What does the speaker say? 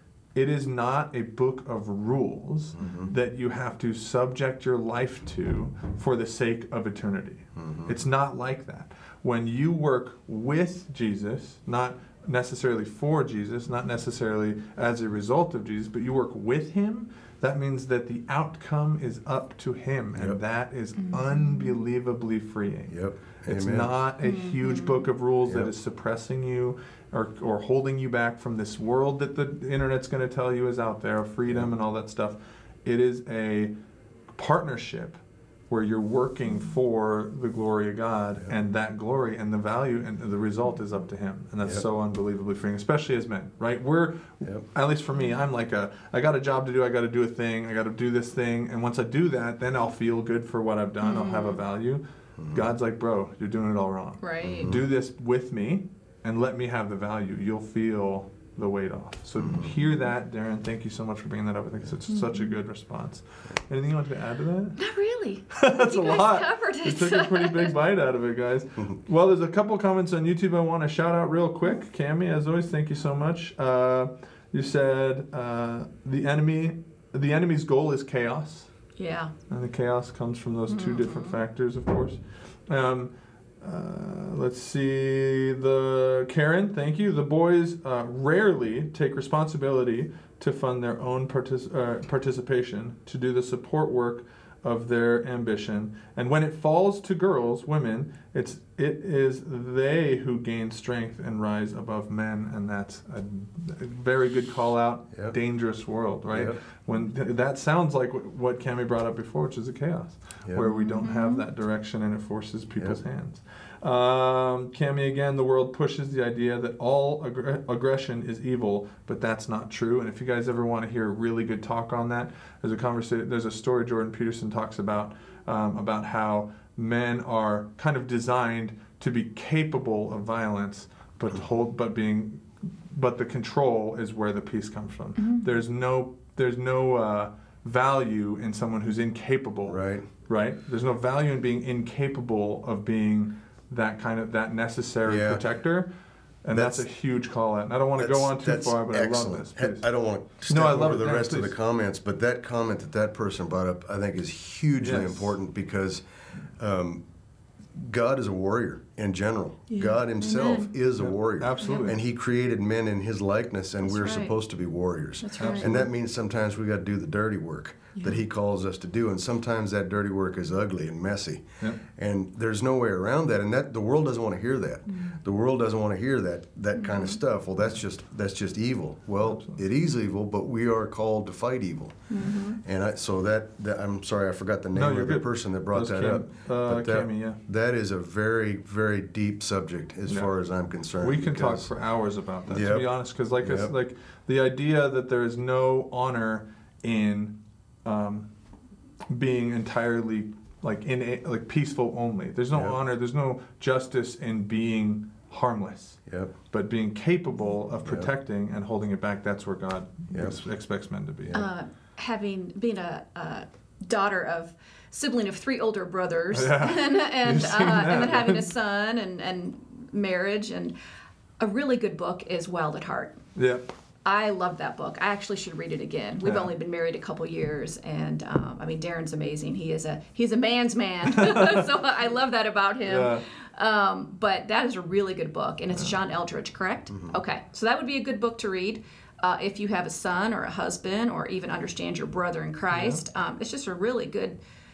it is not a book of rules mm-hmm. that you have to subject your life to for the sake of eternity. Mm-hmm. It's not like that. When you work with Jesus, not necessarily for Jesus, not necessarily as a result of Jesus, but you work with Him, that means that the outcome is up to Him, and Yep. that is mm-hmm. unbelievably freeing. Yep. It's Amen. not a huge book of rules that Yep. is suppressing you or, or holding you back from this world that the internet's going to tell you is out there, freedom and all that stuff. It is a partnership where you're working for the glory of God, Yep. and that glory and the value and the result is up to Him, and that's Yep. so unbelievably freeing, especially as men, right? We're Yep. at least for me, I'm like a I got a job to do, I got to do a thing, I got to do this thing, and once I do that, then I'll feel good for what I've done. I'll have a mm-hmm. value. Mm-hmm. God's like, bro, you're doing it all wrong. Right. Mm-hmm. Do this with me, and let me have the value. You'll feel the weight off. So hear that, Darren. Thank you so much for bringing that up. I think it's such a good response. Anything you want to add to that? Not really. That's You a guys lot. covered You it. took a pretty big bite out of it, guys. Well, there's a couple comments on YouTube I want to shout out real quick. Cami, as always, thank you so much. Uh, you said uh, the enemy, the enemy's goal is chaos, Yeah. and the chaos comes from those two different factors, of course. Um, Uh, let's see. The Karen, thank you. The boys uh, rarely take responsibility to fund their own partic- uh, participation to do the support work of their ambition. And when it falls to girls, women, it's it is they who gain strength and rise above men, and that's a, a very good call out. Yep. Dangerous world, right? Yep. When th- that sounds like what, what Cami brought up before, which is a chaos, Yep. where we don't have that direction and it forces people's Yep. hands. Um, Cami again, the world pushes the idea that all aggr- aggression is evil, but that's not true. And if you guys ever want to hear a really good talk on that, there's a conversation. There's a story Jordan Peterson talks about um, about how men are kind of designed to be capable of violence, but to hold, but being, but the control is where the peace comes from. There's no, there's no uh, value in someone who's incapable Right. right? There's no value in being incapable of being that kind of that necessary Yeah. protector, and that's, That's- a huge call out. And I don't want to go on too far, but I love this. Please. I don't want to step No, I love over it. the Yeah, rest of the comments, but that comment that that person brought up, I think, is hugely Yes. important because um, God is a warrior in general. Yeah. God Himself Amen. is a warrior. absolutely. And He created men in His likeness, and That's we're right. supposed to be warriors. That's right. And that means sometimes we got to do the dirty work that He calls us to do, and sometimes that dirty work is ugly and messy. Yep. And there's no way around that, and that the world doesn't want to hear that. Mm-hmm. The world doesn't want to hear that that kind of stuff. Well, that's just that's just evil. Well, it is evil, but we are called to fight evil. Mm-hmm. And I, so that, that I'm sorry, I forgot the name No, of the good. person that brought That that, was up. Uh, But that, Cami, yeah. that is a very very deep subject as Yeah. far as I'm concerned. we can talk for hours about that. To Yep. be honest, because like Yep. like the idea that there is no honor in um, being entirely like in a, like peaceful only. There's no Yep. honor. There's no justice in being harmless. Yep. But being capable of Yep. protecting and holding it back, that's where God Yep. ex- expects men to be. uh, having been a, a daughter of sibling of three older brothers Yeah. and and, uh, and then having a son and, and marriage and a really good book is Wild at Heart. Yeah. I love that book. I actually should read it again. We've Yeah. only been married a couple years, and um, I mean Darren's amazing. He is a he's a man's man, so I love that about him. Yeah. Um, but that is a really good book, and it's John Eldredge, correct? Mm-hmm. Okay, so that would be a good book to read uh, if you have a son or a husband, or even understand your brother in Christ. Um, it's just a really good